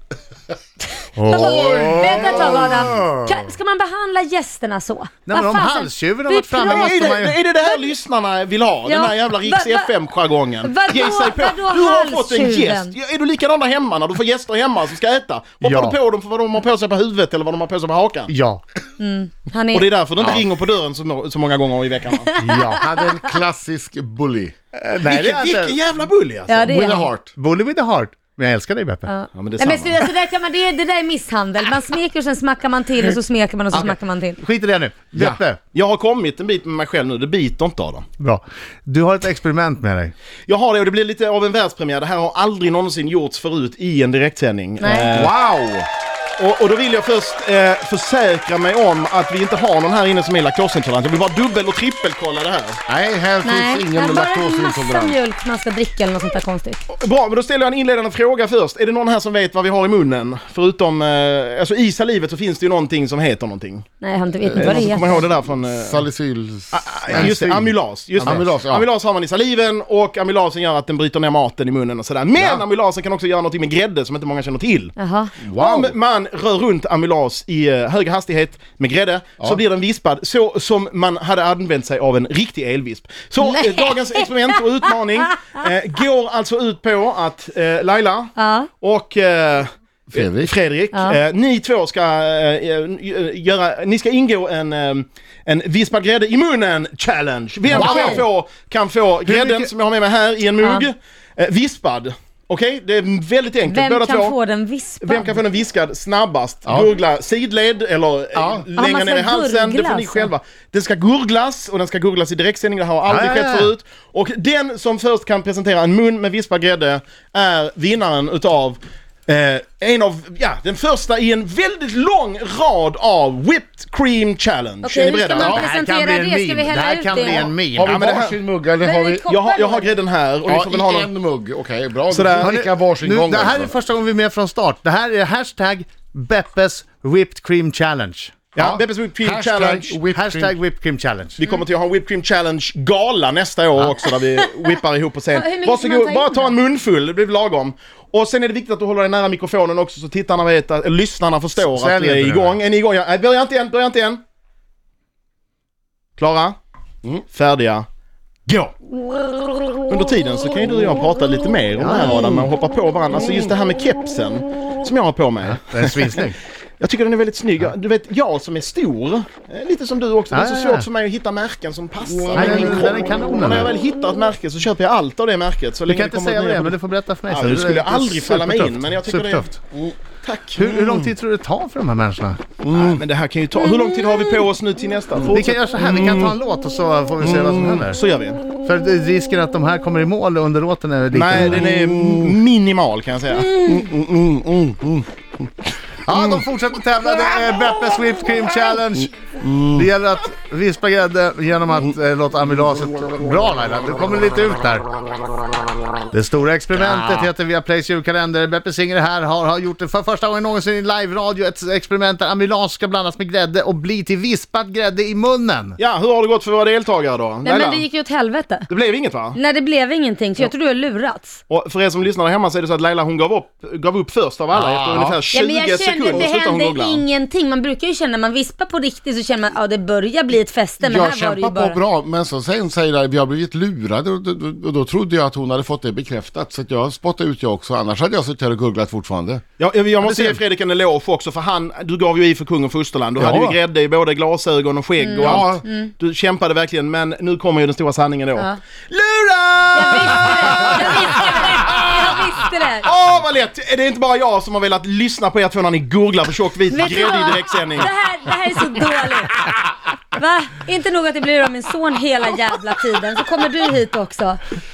Vänta ett tag Adam. Kan, ska man behandla gästerna så? Nej, men Vad om fasen? halstjuven har Vi varit framme pratar- måste Är man ju... det, är det det här lyssnarna vill ha? Den Ja. här jävla Riks Va- va- FM-jargongen? Vadå- Ge sig på. Du vadå har fått en halstjuven? gäst. Ja, Är du likadan där hemma när du får gäster hemma som ska äta? Hoppar Ja. du på dem för vad de har på sig på huvudet eller vad de har på sig på hakan? Ja. Han Och det är är... därför du inte ringer på dörren så, må- så många gånger i veckan. va? Ja. Eh, Hade en klassisk bully. Nej, det vilken, är vilken inte... jävla bully alltså! Ja, det är With a han. heart. Bully with a heart. Men jag älskar dig Beppe. Ja, men det är Nej, men samma. så, alltså, där kan man, det, det där är misshandel. Man smeker och sen smackar man till och så smeker man och så smackar man till. Skit i det nu. Beppe, Jag har kommit en bit med mig själv nu, det biter inte Adam. bra. Du har ett experiment med dig. Jag har det och det blir lite av en världspremiär. Det här har aldrig någonsin gjorts förut i en direktsändning. Nej. Eh, Wow! Och, och då vill jag först eh, försäkra mig om att vi inte har någon här inne som är laktosintolerant. Jag vill bara dubbel och trippelkolla det här. Nej, här Nej, finns det ingen är bara en massa laktosintolerans. mjölk man ska dricka eller något sånt där konstigt. Bra, men då ställer jag en inledande fråga först. Är det någon här som vet vad vi har i munnen? Förutom, eh, alltså i salivet så finns det ju någonting som heter någonting. Nej, han vet inte Är det vad det någon som Eh, kommer heter. ihåg det där från... Eh, Salicyl... Ah, Just det, amylas. Just det. Amylas, ja. amylas har man i saliven och amylasen gör att den bryter ner maten i munnen och sådär. Men amylasen kan också göra något med grädde som inte många känner till. Jaha. Om man rör runt amylas i eh, hög hastighet med grädde så blir den vispad så som man hade använt sig av en riktig elvisp. Så Nej. eh, dagens experiment och utmaning eh, går alltså ut på att eh, Laila Ja. och eh, Fredrik. Fredrik, Ja. eh, ni två ska eh, eh, göra, ni ska ingå en, eh, en vispad grädde i munnen challenge. Vem Wow. kan få, kan få grädden mycket- som jag har med mig här i en mugg, eh, vispad. Okej, det är väldigt enkelt. Vem Båda kan två. få den vispad? Vem kan få den viskad snabbast? Ja. Gurgla sidled eller ja. Ah, längre man ner i ska halsen. Det gurgla får ni alltså. själva. Den ska gurglas och den ska gurglas i direktsändning. Det här har aldrig Ja, ja, skett ja. förut. Och den som först kan presentera en mun med vispad grädde är vinnaren utav Eh, en av, ja, den första i en väldigt lång rad av Whipped Cream Challenge. Okej, är ni hur ska beredda? man- Ja. här kan presentera bli en det. Ska vi meme. hälla Det här ut kan det? bli en meme. Har vi Ja, men det här- varsin mugg eller har vi... Jag, har- jag har grädden här och ni får väl ha Ja, i någon... en mugg. Okej, bra. Sådär. Sådär. Vi dricker varsin nu, gång. det här är alltså. första gången vi är med från start. Det här är hashtag Beppes Whipped Cream Challenge. Ja, Beppes Whipped Cream Hashtag Challenge. Whipped Cream. hashtag Whipped Cream Challenge. Vi kommer till att ha en Whipped Cream Challenge-gala nästa år också där vi whippar ihop på scen. Ja, hur mycket ska man ta Varsågod, bara in ta då? en munfull, det blir lagom. Och sen är det viktigt att du håller dig nära mikrofonen också så tittarna vet, att, eller lyssnarna förstår Så här att vi är lever det. igång. Är ni igång? Ja, nej, börja inte än, börja inte än. Klara? Mm. Färdiga? Gå! Under tiden så kan ju du och jag prata lite mer om det här Adam, och hoppa på varandra. Alltså just det här med kepsen som jag har på mig. Den är svinsnygg. Jag tycker den är väldigt snygg. Du vet, jag som är stor, eh, lite som du också, det är Ja, så ja, ja. svårt för mig att hitta märken som passar Nej, med min men kropp. den är kanon, Och när jag eller? väl hittar ett märke så köper jag allt av det märket. Så Du kan inte säga vad det är, men du det får berätta för mig Ja, sen. Alltså, du Det är- skulle det är aldrig falla mig supertufft. in, men jag tycker det är- Mm, Supertufft. Tack! Hur, Mm. hur lång tid tror du det tar för de här människorna? Nej, men det här kan ju ta... Hur lång tid har vi på oss nu till nästa? Vi kan Fortsätt. göra så här, vi kan Mm. ta en låt och så får vi se vad som händer. Så gör vi. För det- risken att de här kommer i mål under låten är lite... Mm. Nej, den är minimal kan jag säga. Mm. Ja, Mm. de fortsätter tävla. Det är Beppes Whipped Cream Challenge. Det gäller att vispa grädde genom att eh, låta amylaset... Bra Laila, du kommer lite ut där. Det stora experimentet heter Viaplays julkalender. Beppe Singer här har, har gjort det för första gången någonsin i live-radio. Ett experiment där amylas ska blandas med grädde och bli till vispad grädde i munnen. Ja, hur har det gått för våra deltagare då? Nej Laila? men det gick ju åt helvete. Det blev inget va? Nej det blev ingenting, så jag tror du har lurats. Och för er som lyssnar där hemma så är det så att Laila hon gav upp, gav upp först av alla. Ah. Efter ungefär 20 Ja, men jag kände att sekunder det slutade hon hände googla. ingenting. Man brukar ju känna när man vispar på riktigt så känner man att ja, det börjar bli ett fäste. Men jag här var det kämpar ju bara... på bra, men så sen säger jag vi har blivit lurade och, och, och då trodde jag att hon hade fått det bekräftat. Så att jag spottade ut jag också, annars hade jag suttit här och googlat fortfarande. Ja, jag, jag måste det ge ser- Fredrik en eloge också för han, du gav ju i för kung och fosterland. Du hade ju grädde i både glasögon och skägg och Ja. allt. Du kämpade verkligen men nu kommer ju den stora sanningen då. Mm. Ja. Jag Lura! visste det! Jag visste det! Åh vad lätt! Det är inte bara jag som har velat lyssna på er två när ni googlar på tjock vit Vet du grädde vad? i direktsändning. Det här, det här är så dåligt. Va? Inte nog att jag blir av min son hela jävla tiden, så kommer du hit också.